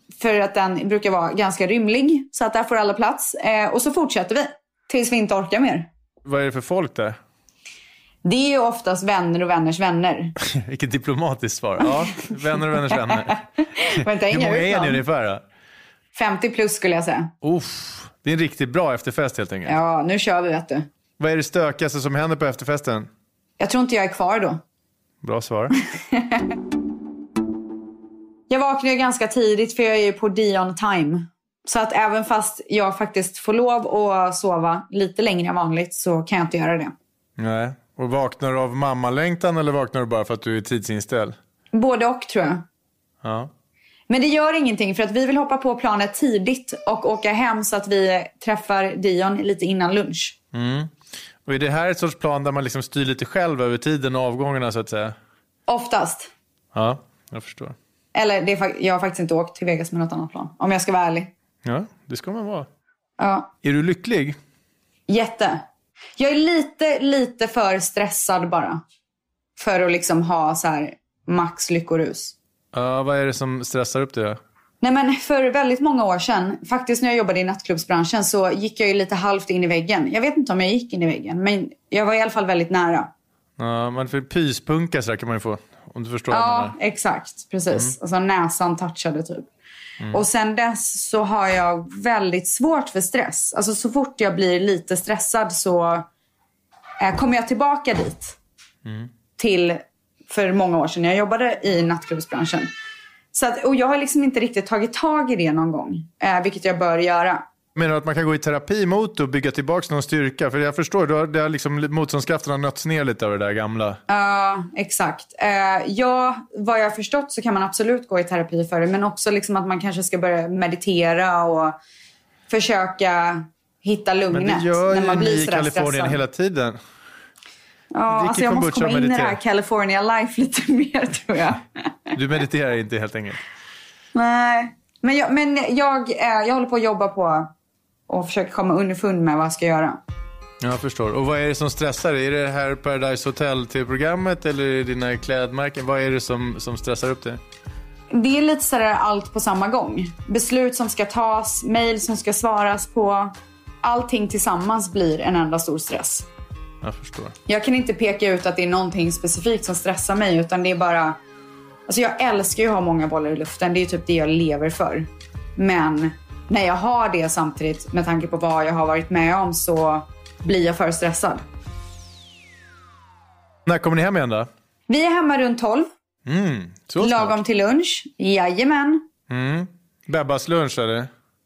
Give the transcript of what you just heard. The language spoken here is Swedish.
För att den brukar vara ganska rymlig. Så att där får alla plats. Eh, och så fortsätter vi. Tills vi inte orkar mer. Vad är det för folk där? Det är ju oftast vänner och vänners vänner. Vilket diplomatiskt svar. Ja, vänner och vänners vänner. Vänta, Hur inga många är är ni ungefär? Då? 50 plus skulle jag säga. Uff, det är en riktigt bra efterfest helt enkelt. Ja, nu kör vi vet du. Vad är det stökigaste som händer på efterfesten? Jag tror inte jag är kvar då. Bra svar. Jag vaknar ju ganska tidigt för jag är ju på Dion time. Så att även fast jag faktiskt får lov att sova lite längre än vanligt så kan jag inte göra det. Nej. Och vaknar du av mammalängtan eller vaknar du bara för att du är tidsinställd? Både och tror jag. Ja. Men det gör ingenting för att vi vill hoppa på planet tidigt och åka hem så att vi träffar Dion lite innan lunch. Mm. Och är det här ett sorts plan där man liksom styr lite själv över tiden och avgångarna så att säga? Oftast. Ja, jag förstår. Eller det är, fak- jag har faktiskt inte åkt till Vegas med något annat plan. Om jag ska vara ärlig. Ja, det ska man vara. Ja. Är du lycklig? Jätte. Jag är lite, lite för stressad bara. För att liksom ha så här max lyckorus. Ja, vad är det som stressar upp dig då? Nej men för väldigt många år sedan, faktiskt när jag jobbade i nattklubbsbranschen så gick jag ju lite halvt in i väggen. Jag vet inte om jag gick in i väggen men jag var i alla fall väldigt nära. Ja, man får pyspunka så där kan man ju få. Om du förstår vad jag Ja, menar. exakt. Precis. Alltså näsan touchade typ. Och sen dess så har jag väldigt svårt för stress. Alltså så fort jag blir lite stressad så eh, kommer jag tillbaka dit. Till för många år sedan när jag jobbade i nattklubbsbranschen. Så att, och jag har liksom inte riktigt tagit tag i det någon gång. Eh, vilket jag bör göra. Menar du att man kan gå i terapi mot det och bygga tillbaka någon styrka? För jag förstår, du har, det har liksom, motståndskraften har nötts ner lite av det där gamla. Ja, exakt. Eh, ja, vad jag har förstått så kan man absolut gå i terapi för det. Men också liksom att man kanske ska börja meditera och försöka hitta Men lugnet det gör när man ju ni blir i sådär Kalifornien stressad. hela tiden. ja, dricker alltså jag måste kombucha och komma in i det här meditera. California life lite mer tror jag. Du mediterar inte helt enkelt. Nej, men, jag, men jag, eh, jag håller på att jobba på och försöka komma underfund med vad jag ska göra. Jag förstår. Och vad är det som stressar dig? Är det här Paradise Hotel-programmet eller är det dina klädmärken? Vad är det som, som stressar upp dig? Det är lite sådär allt på samma gång. Beslut som ska tas, mejl som ska svaras på. Allting tillsammans blir en enda stor stress. Jag förstår. Jag kan inte peka ut att det är någonting specifikt som stressar mig utan det är bara... Alltså jag älskar ju att ha många bollar i luften. Det är ju typ det jag lever för. Men när jag har det samtidigt med tanke på vad jag har varit med om så blir jag för stressad. När kommer ni hem igen då? Vi är hemma runt 12, Mm, så snart. lagom till lunch. Jajamän. Mm. Bebbas lunch eller?